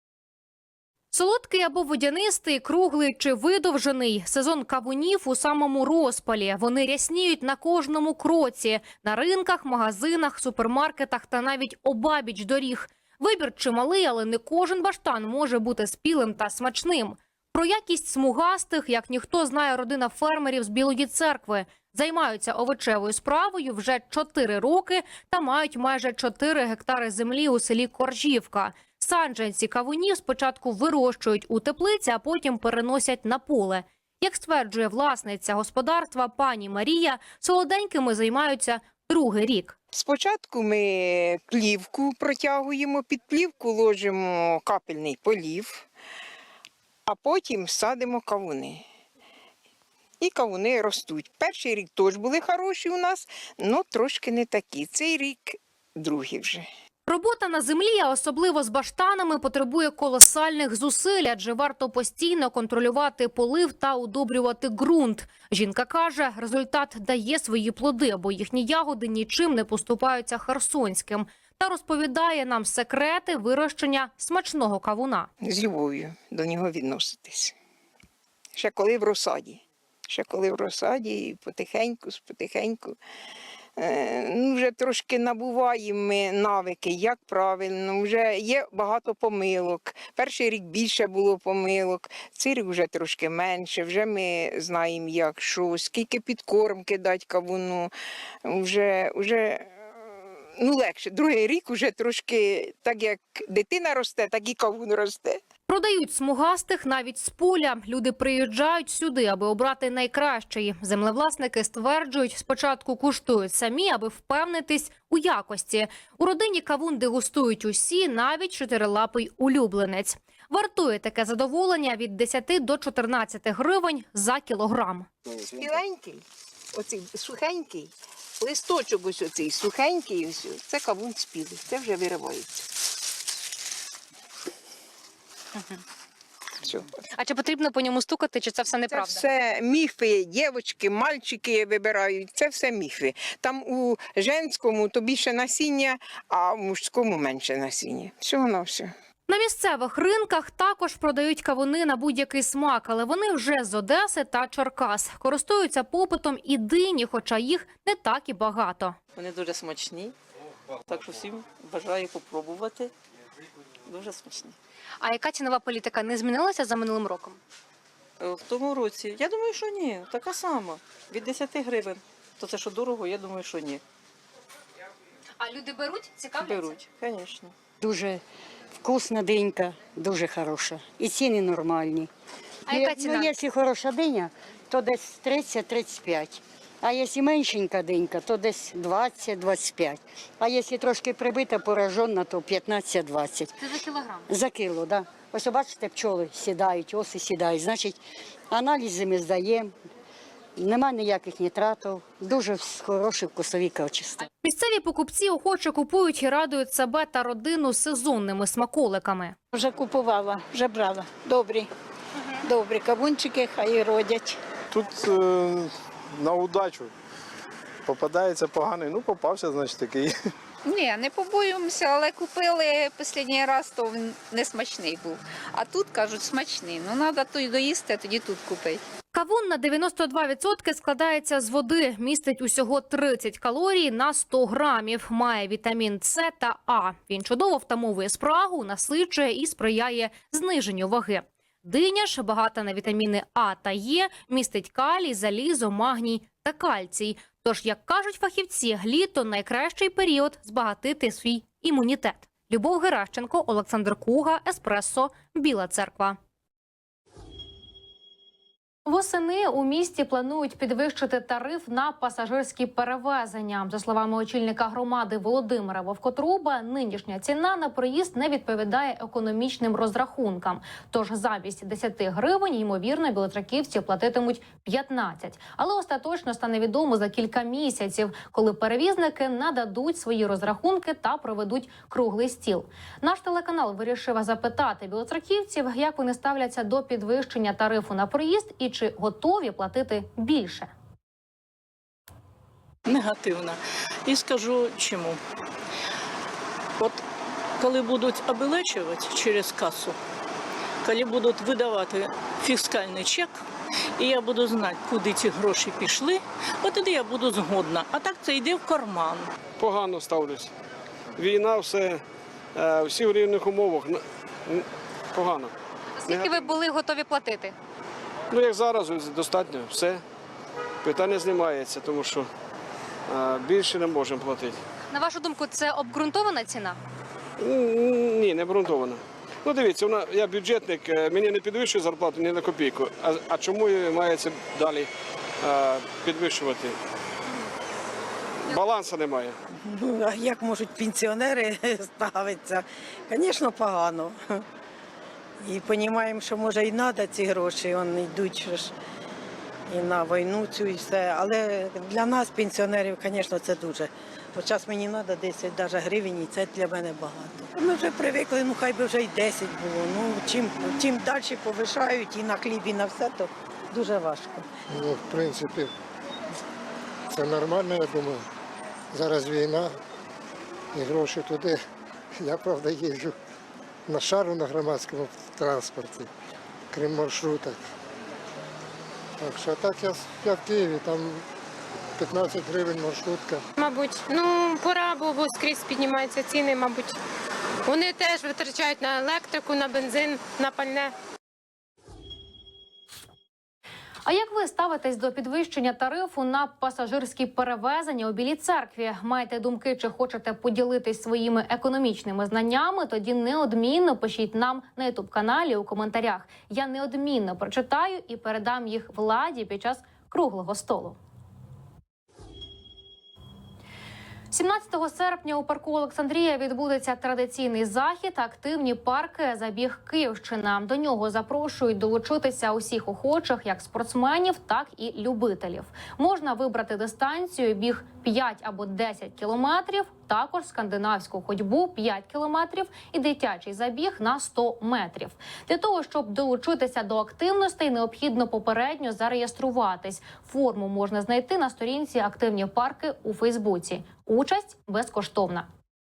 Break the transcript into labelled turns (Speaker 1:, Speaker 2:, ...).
Speaker 1: Солодкий або водянистий, круглий чи видовжений сезон кавунів у самому розпалі. Вони рясніють на кожному кроці на ринках, магазинах, супермаркетах та навіть обабіч доріг. Вибір чималий, але не кожен баштан може бути спілим та смачним. Про якість смугастих, як ніхто знає, родина фермерів з Білої церкви. Займаються овочевою справою вже 4 роки та мають майже 4 гектари землі у селі Коржівка. Саджанці кавунів спочатку вирощують у теплиці, а потім переносять на поле. Як стверджує власниця господарства пані Марія, солоденькими займаються другий рік.
Speaker 2: Спочатку ми плівку протягуємо, під плівку ложимо капельний полів, а потім садимо кавуни. І кавуни ростуть. Перший рік теж були хороші у нас, але трошки не такі. Цей рік другий вже.
Speaker 1: Робота на землі, а особливо з баштанами, потребує колосальних зусиль, адже варто постійно контролювати полив та удобрювати ґрунт. Жінка каже, результат дає свої плоди, бо їхні ягоди нічим не поступаються херсонським. Та розповідає нам секрети вирощення смачного кавуна.
Speaker 2: З любов'ю до нього відноситись. Ще коли в розсаді. Ще коли в розсаді, потихеньку, потихеньку. Е, ну, вже трошки набуваємо ми навики, як правильно, вже є багато помилок. Перший рік більше було помилок, цей рік вже трошки менше, вже ми знаємо, як що, скільки підкормки дати кавуну. Вже, вже ну, легше. Другий рік вже трошки, так як дитина росте, так і кавун росте.
Speaker 1: Продають смугастих навіть з поля. Люди приїжджають сюди, аби обрати найкращий. Землевласники стверджують, спочатку куштують самі, аби впевнитись у якості. У родині кавун дегустують усі, навіть чотирилапий улюбленець. Вартує таке задоволення від 10 до 14 гривень за кілограм.
Speaker 2: Спіленький, оцей сухенький, листочок ось оцей сухенький, ось, це кавун спілий, це вже виривається. Все.
Speaker 1: А чи потрібно по ньому стукати, чи це все
Speaker 2: Це все міфи, дівчатки, мальчики вибирають, це все міфи. Там у женському то більше насіння, а в мужському менше насіння. Всього на все.
Speaker 1: На місцевих ринках також продають кавуни на будь-який смак, але вони вже з Одеси та Черкас. Користуються попитом і дині, хоча їх не так і багато.
Speaker 3: Вони дуже смачні. Так що всім бажаю попробувати. Дуже смачні.
Speaker 1: А яка цінова політика не змінилася за минулим роком?
Speaker 3: Е, В тому році, я думаю, що ні, така сама. Від 10 гривень. То це що дорого, я думаю, що ні.
Speaker 1: А люди беруть, цікавляться?
Speaker 3: Беруть, звісно.
Speaker 4: Дуже вкусна динька, дуже хороша. І ціни нормальні.
Speaker 1: А яка
Speaker 4: Ну, якщо хороша диня, то десь 30-35. А якщо меншенька динька, то десь 20-25. А якщо трошки прибита, поражена, то 15-20.
Speaker 1: Це за кілограм.
Speaker 4: За кіло, да. Ось бачите, пчоли сідають, оси сідають. Значить, аналізи ми здаємо. Нема ніяких нітратів, дуже хороші вкусові качества.
Speaker 1: Місцеві покупці охоче купують і радують себе та родину сезонними смаколиками.
Speaker 5: Вже купувала, вже брала. Добрі. Добрі кавунчики, хай родять.
Speaker 6: Тут е, на удачу. Попадається поганий, ну попався, значить такий.
Speaker 7: Ні, не побоюємося, але купили останній раз, то він не смачний був. А тут кажуть, смачний. Ну, треба то доїсти, а тоді тут купити.
Speaker 1: Кавун на 92% складається з води, містить усього 30 калорій на 100 грамів, має вітамін С та А. Він чудово втамовує спрагу, насичує і сприяє зниженню ваги. Диня ж багата на вітаміни А та Е, містить калій, залізо, магній та кальцій. Тож, як кажуть фахівці, літо найкращий період збагатити свій імунітет. Любов Геращенко, Олександр Куга, Еспресо, Біла Церква. Восени у місті планують підвищити тариф на пасажирські перевезення. За словами очільника громади Володимира Вовкотруба, нинішня ціна на проїзд не відповідає економічним розрахункам. Тож замість 10 гривень, ймовірно, білотраківці платитимуть 15. Але остаточно стане відомо за кілька місяців, коли перевізники нададуть свої розрахунки та проведуть круглий стіл. Наш телеканал вирішив запитати білоцерківців, як вони ставляться до підвищення тарифу на проїзд і чи готові платити більше.
Speaker 3: Негативна. І скажу чому. От коли будуть обелечувати через касу, коли будуть видавати фіскальний чек, і я буду знати, куди ці гроші пішли, от тоді я буду згодна. А так це йде в карман.
Speaker 6: Погано ставлюсь. Війна, все, е, всі в рівних умовах. Погано.
Speaker 1: Скільки ви були готові платити?
Speaker 6: Ну як зараз, достатньо, все. Питання знімається, тому що більше не можемо платити.
Speaker 1: На вашу думку, це обґрунтована ціна?
Speaker 6: Ні, не обґрунтовано. Ну дивіться, вона, я бюджетник, е, мені не підвищує зарплату ні на копійку. А, а чому мається далі е, підвищувати? Балансу немає.
Speaker 8: Ну, а як можуть пенсіонери ставитися? Звісно, погано. І розуміємо, що може і треба ці гроші, вони йдуть ж, і на війну цю і все. Але для нас, пенсіонерів, звісно, це дуже. От зараз мені треба 10 навіть гривень, і це для мене багато. Ми вже привикли, ну хай би вже й 10 було. Ну, чим, чим далі повишають і на хліб, і на все, то дуже важко.
Speaker 9: Ну, в принципі, це нормально, я думаю. Зараз війна і гроші туди. Я, правда, їжджу на шару на громадському транспорті, крім маршруток. Так що так я, я в Києві, там 15 гривень маршрутка.
Speaker 10: Мабуть, ну пора, бо, скрізь піднімаються ціни, мабуть. Вони теж витрачають на електрику, на бензин, на пальне.
Speaker 1: А як ви ставитесь до підвищення тарифу на пасажирські перевезення у Білій церкві? Маєте думки, чи хочете поділитись своїми економічними знаннями? Тоді неодмінно пишіть нам на ютуб каналі у коментарях. Я неодмінно прочитаю і передам їх владі під час круглого столу. 17 серпня у парку Олександрія відбудеться традиційний захід. Активні парки забіг Київщина. До нього запрошують долучитися усіх охочих, як спортсменів, так і любителів. Можна вибрати дистанцію біг 5 або 10 кілометрів, також скандинавську ходьбу 5 кілометрів і дитячий забіг на 100 метрів. Для того щоб долучитися до активностей, необхідно попередньо зареєструватись. Форму можна знайти на сторінці Активні парки у Фейсбуці. Участь безкоштовна.